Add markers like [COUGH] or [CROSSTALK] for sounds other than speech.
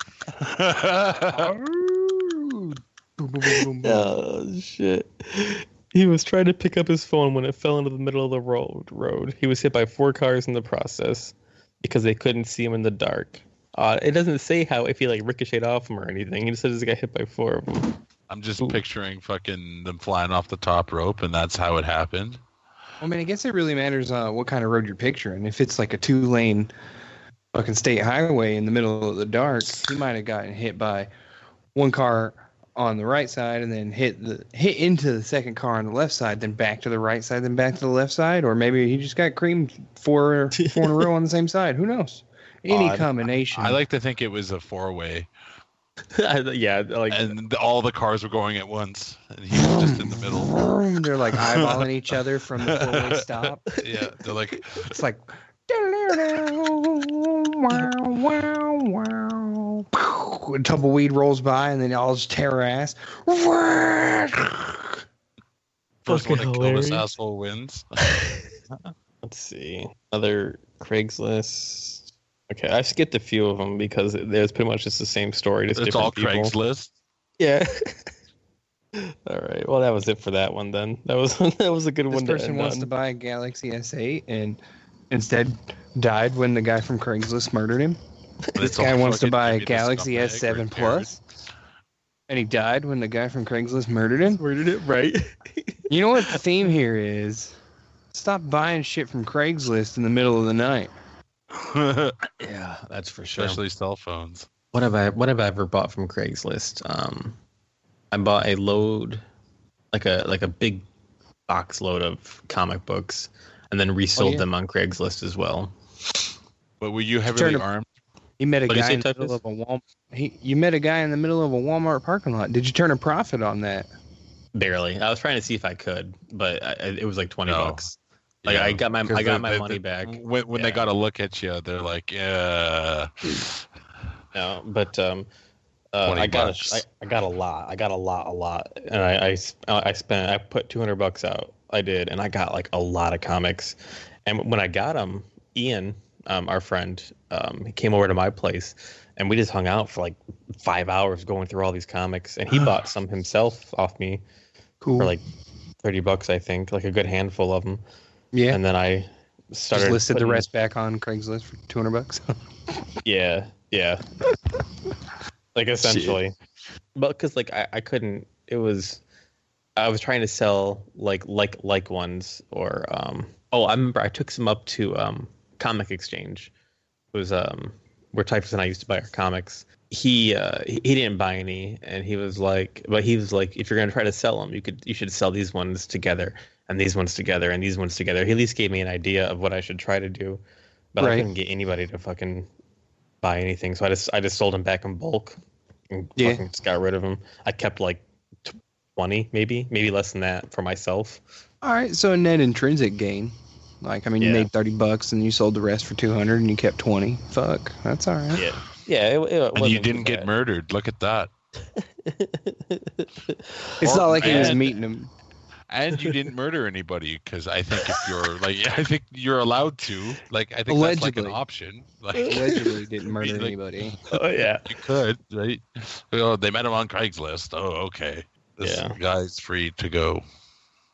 Boom, boom, boom, [LAUGHS] boom, boom. Oh shit. He was trying to pick up his phone when it fell into the middle of the road. Road. He was hit by four cars in the process because they couldn't see him in the dark. Uh, it doesn't say how if he like ricocheted off him or anything. He just says he got hit by four of them. I'm just picturing fucking them flying off the top rope, and that's how it happened. I mean, I guess it really matters uh, what kind of road you're picturing. If it's like a two lane fucking state highway in the middle of the dark, he might have gotten hit by one car on the right side and then hit the hit into the second car on the left side, then back to the right side, then back to the left side, or maybe he just got creamed four four in a row on the same side. Who knows? Any Oh, I- combination. I like to think it was a four way, [LAUGHS] yeah, like and the- all the cars were going at once, and he was just in [LAUGHS] the middle. Vroom, They're like eyeballing each other from the four way stop. Yeah, they're like, It's like. [LAUGHS] wow, wow, wow. A tumbleweed rolls by and then y'all just tear her ass. first one to Fucking kill this hilarious. asshole wins. Let's see. Other Craigslist. Okay, I skipped a few of them because there's pretty much just the same story. Just It's different all people. Craigslist. Yeah. [LAUGHS] all right. Well, that was it for that one then. That was [LAUGHS] that was a good This one. person to end wants to on. buy a Galaxy S8 and instead died when the guy from Craigslist murdered him. This guy wants to buy a Galaxy S7 Plus and he died when the guy from Craigslist murdered him. Where did it right? You know what the theme here is? Stop buying shit from Craigslist in the middle of the night. yeah, that's for sure. [LAUGHS] especially cell phones. What have I what have I ever bought from Craigslist? Um, I bought a load, like a like a big box load of comic books, and then resold yeah. them on Craigslist as well. But were you heavily Turnip. armed? He met a What'd you guy say, in the Tuckus? middle of a Walmart. He, you met a guy in the middle of a Walmart parking lot. Did you turn a profit on that? Barely. I was trying to see if I could, but I, I- it was like twenty No. bucks. Like Yeah. I got my I Because got they- my they- Mm-hmm. money they- back. When, when they Yeah. got a look at you, they're like, "Yeah, No, but um, uh, 20 I got a bucks. sh- I, I got a lot. I got a lot, a lot, and I I, sp- I spent I put two hundred bucks out. I did, and I got like a lot of comics. And when I got them, Ian, um, our friend, um, he came over to my place, and we just hung out for like five hours going through all these comics. And he [SIGHS] bought some himself off me Cool. for like thirty bucks, I think, like a good handful of them. yeah. And then I just started listed the putting- rest back on Craigslist for 200 bucks. [LAUGHS] Yeah, yeah. like essentially, but because like I, I couldn't. It was I was trying to sell like like like ones or um. Oh, I remember I took some up to um Comic Exchange. It was um where Typhus and I used to buy our comics. He uh he he didn't buy any, and he was like, but he was like, if you're gonna try to sell them, you could you should sell these ones together and these ones together and these ones together. He at least gave me an idea of what I should try to do but I Right. couldn't get anybody to fucking buy anything. So I just I just sold them back in bulk and Yeah. fucking just got rid of them. I kept like twenty, maybe maybe less than that for [GASPS] myself. All right, so a net intrinsic gain. Like, I mean, you Yeah. made 30 bucks and you sold the rest for 200 and you kept 20. Fuck, that's all right. Yeah, yeah. It, it And you wasn't too didn't get bad. murdered. Look at that. It's Or not like he was bad. [LAUGHS] meeting him. And you didn't murder anybody because I think if you're like, [LAUGHS] I think you're allowed to. Like, I think that's like an Allegedly. option. [LAUGHS] Like, Allegedly didn't murder like- anybody. Oh yeah. you could, right? Oh, they met him on Craigslist. Oh, okay. This Yeah. guy's free to go.